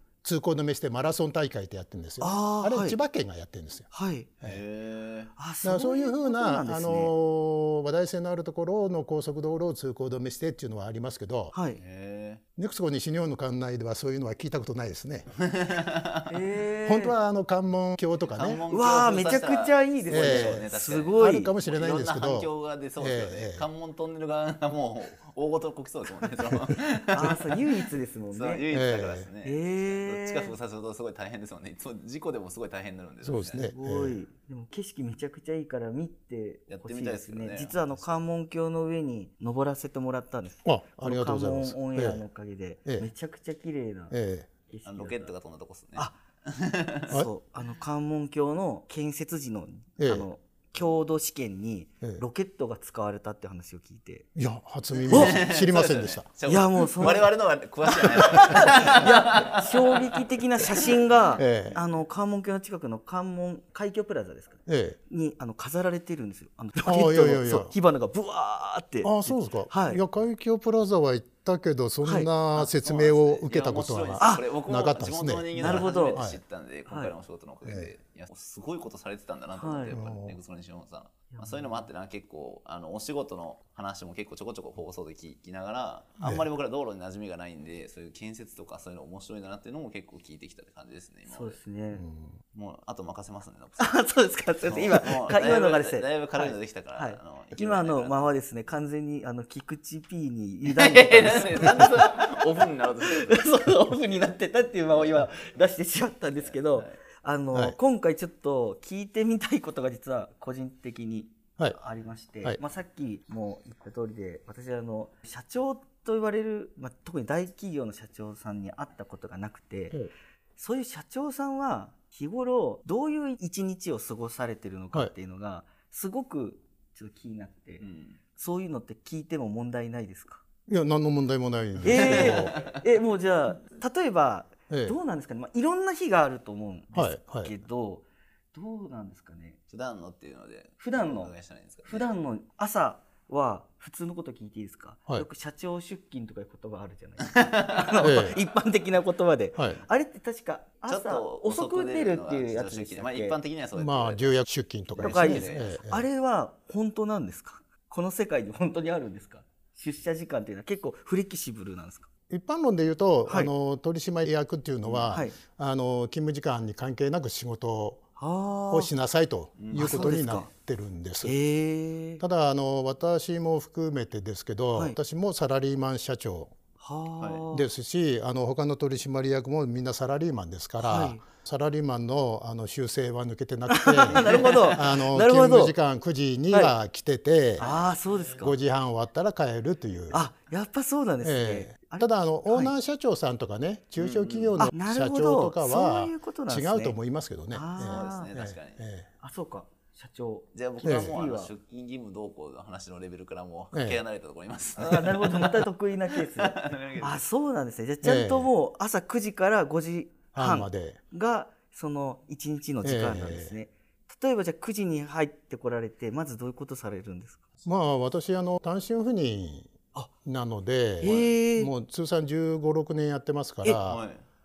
通行止めしてマラソン大会ってやってるんですよ。あーれ、はい千葉県がやってるんですよ。はい。へえあ、だからそういうふうなことあんですねの話題性のあるところの高速道路を通行止めしてっていうのはありますけど、はい。へネクスコ西日本の管内ではそういうのは聞いたことないですね。えー本当はあの関門橋とかえね、うわーめちゃくちゃいいですね。ええすいごあい。るかもしれないんですろけんなど反、響が出そうですよね、ええ関門トンネル側がもう大ごとこきそうですもんねその あー、そう唯一ですもんそうね。唯一だからですね、どえっえちか封鎖するとすごい大変ですもんねいつも事故でもすごい大変になるんですそうですねす。ごい。でも景色めちゃくちゃいいから見てやっほてしみいたいでですすよねね。実はあの関門橋の上に登らせてもらったんです。ええあ、ありがとうございまこの関す。門オンエアのおえかげで、ええめちゃくちゃ綺麗なえええ景色だあったのロケットが飛んだとこっすねあそうあの関門橋の建設時の,、ええあの郷土試験にええロケットが使われたって話を聞いて、いや、初 耳です知りませんでした。そうすよねいやもうそんな我々のは詳しいじゃないですから衝撃的な写真が、 ええあの関門橋の近くの関門海峡プラザですかねえにあの飾られてるんですよあのロケあットいやいやいのやそう火花がブワーってえ、あ、そうですか。はいいや、海峡プラザは行ったけど、そんな説明を受けたことはああこれ僕もなかったですね地元の人間なるほ初どめて知ったんで、今回のお仕事のおかげで、はいい、やすごいことされてたんだなと思って、はいやっぱりネクストの西本さん、まあ、そういうのもあってな結構あのお仕事の話も結構ちょこちょこ放送で聞きながらあんまり僕ら道路に馴染みがないんでそういう建設とかそういうの面白いんだなっていうのも結構聞いてきたって感じですね今そうまでですね、もうあと任せますねノブさんあ そうですかすいません今もうか今のがですだいぶだいねぶ軽いのできたから、はいあのいけるんじゃ今ないかなの間はですね完全にあの菊池 P に委ねてたん えですなんでなんでそれオフになろうとしてるんですかそうオフになってたっていう間を今出してしまったんですけど、はいあの、はい今回ちょっと聞いてみたいことが実は個人的にはいありまして、はいまあ、さっきも言った通りで私はあの社長と言われる、まあ、特に大企業の社長さんに会ったことがなくて、うんそういう社長さんは日頃どういう一日を過ごされてるのかっていうのがすごくちょっと気になって、うんそういうのって聞いても問題ないですかいや、何の問題もないんですけど。えー、えもうじゃあ 例えばええどうなんですかね、まあ、いろんな日があると思うんですはいはけいど、どうなんですかね普段のっていうので普段のお伺いしたらいいんですかね普段の朝は普通のこと聞いていいですか、はいよく社長出勤とかいう言葉あるじゃないです かあのええ一般的な言葉で、はい。あれって確か朝遅く出るっていうやつででしたまあっ一け、般的にはそうですまあ、重役出勤とかとかいいでですすね。ね、ええあれは本当なんですかこの世界に本当にあるんですか出社時間っていうのは結構フレキシブルなんですか一般論で言うと、はいあの取締役っていうのは、はいあの勤務時間に関係なく仕事あをしなさいといあうことそうですにかなってるんです。ええただあの私も含めてですけど、はい私もサラリーマン社長はあですしあの他の取締役もみんなサラリーマンですから、はいサラリーマンのあの修正は抜けてなく てなるほ ど。あのな勤るほ務ど時。間9時には来てて、ああ、そうですか。 5時半終わったら帰るという。あ、やっぱそうなんですね。ええあれただあのいオーナー社長さんとかね、中小企業のあなる社ほど長とかそはういうことなんですね違うと思いますけどね。あーそうですね確かに、ええあ、そうか。社長。じゃあ僕はもうあええの出勤義務同行の話のレベルからもうええかけ離れたところにいます、あ、なるほど。また得意なケー ス。あ、そうなんですね。じゃあちゃんともう朝9時から5時半半まで。がその一日の時間なんですね。例えばじゃあ9時に入ってこられて、まずどういうことされるんですか。まあ私あの単身赴任あなので、へえもう通算15、6年やってますから、はい